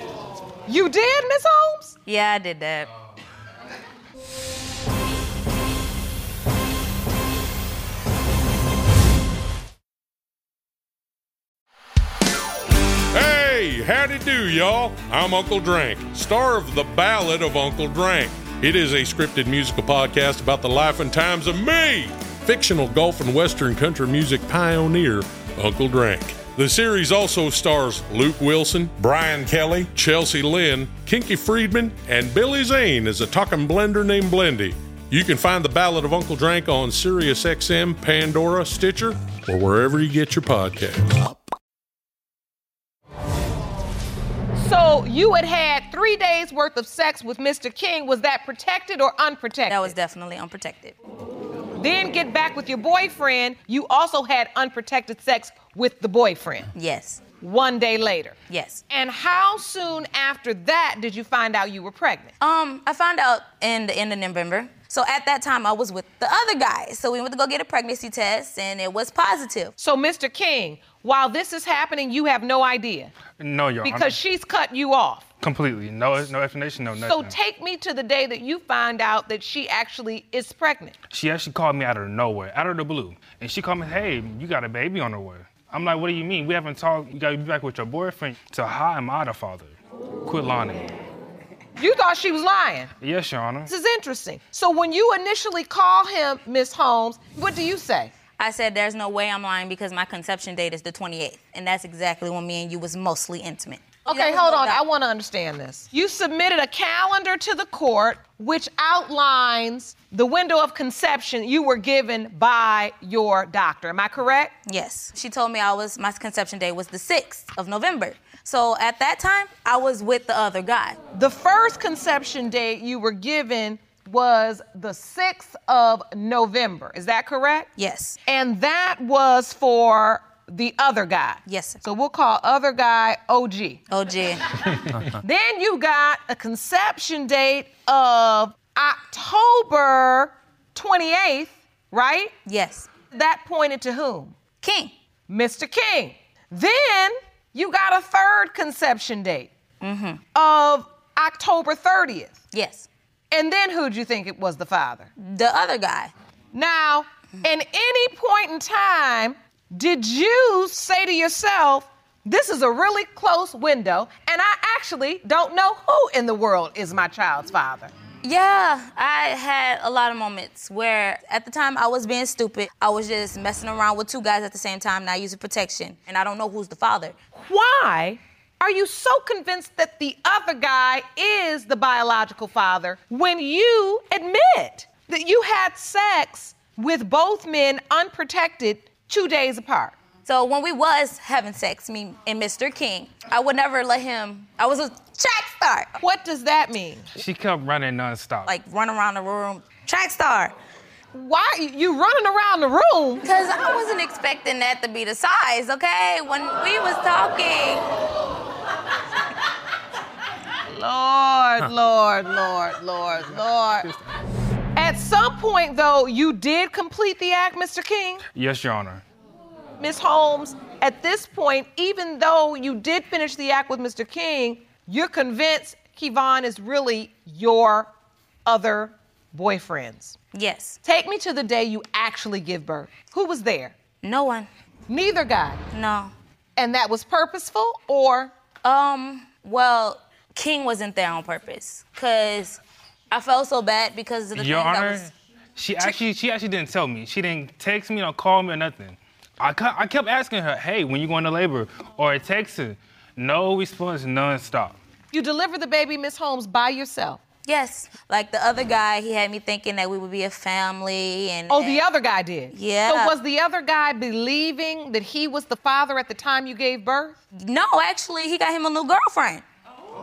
You did, Miss Holmes? Yeah, I did that. Hey, howdy do, y'all. I'm Uncle Drank, star of The Ballad of Uncle Drank. It is a scripted musical podcast about the life and times of me, fictional golf and western country music pioneer, Uncle Drank. The series also stars Luke Wilson, Brian Kelly, Chelsea Lynn, Kinky Friedman, and Billy Zane as a talking blender named Blendy. You can find The Ballad of Uncle Drank on SiriusXM, Pandora, Stitcher, or wherever you get your podcasts. So you had had three days worth of sex with Mr. King. Was that protected or unprotected? That was definitely unprotected. Then get back with your boyfriend. You also had unprotected sex with the boyfriend Yes, one day later. yes. And how soon after that did you find out you were pregnant? Um, I found out in the end of November. So at that time, I was with the other guy. So we went to go get a pregnancy test, and it was positive. So, Mr. King, while this is happening, you have no idea No, Your Honor. because she's cut you off. completely. No, no explanation. No nothing. So, take me to the day that you find out that she actually is pregnant. She actually called me out of nowhere, out of the blue. And she called me, hey, you got a baby on the way. I'm like, what do you mean? We haven't talked. You got to be back with your boyfriend. So how am I the father? Quit lying. You thought she was lying. Yes, Your Honor. This is interesting. So, when you initially call him Miss Holmes, what do you say? I said, "There's no way I'm lying because my conception date is the 28th, and that's exactly when me and you was mostly intimate." Okay, That was hold no on. doubt. I want to understand this. You submitted a calendar to the court which outlines the window of conception you were given by your doctor. Am I correct? Yes, she told me I was my conception date was the 6th of November. So at that time, I was with the other guy. The first conception date you were given was the 6th of November. Is that correct? Yes. And that was for the other guy. Yes, sir. So we'll call other guy OG. Oh, gee. Then you got a conception date of October 28th, right? yes. That pointed to whom? King. Mr. King. Then you got a third conception date Mm-hmm. of October 30th. Yes. And then who'd you think it was the father? The other guy. Now, at any point in time, did you say to yourself, this is a really close window, and I actually don't know who in the world is my child's father? Yeah, I had a lot of moments where at the time I was being stupid. I was just messing around with two guys at the same time, not using protection, and I don't know who's the father. Why are you so convinced that the other guy is the biological father when you admit that you had sex with both men unprotected two days apart? So when we was having sex, me and Mr. King, I would never let him. I was a track star, What does that mean? She kept running nonstop. like run around the room, track star, Why you running around the room? because I wasn't expecting that to be the size. Okay, when we was talking, Lord, Lord, Lord, Lord, Lord. At some point, though, you did complete the act, Mr. King. yes, Your Honor. Ms. Holmes, at this point, even though you did finish the act with Mr. King, you're convinced Kevon is really your other boyfriend's. yes, Take me to the day you actually give birth. Who was there? no one, Neither guy. no. And that was purposeful or Um, well, King wasn't there on purpose because I felt so bad because of the Your things I Honor, was. she actually she actually didn't tell me. She didn't text me or call me or nothing. I, cu- I kept asking her, hey, when you going to labor? Or I text her. No response, nonstop. you deliver the baby, Miss Holmes, by yourself? Yes, like the other guy, he had me thinking that we would be a family and. Oh, the other guy did. Yeah. So was the other guy believing that he was the father at the time you gave birth? No, actually, he got him a new girlfriend.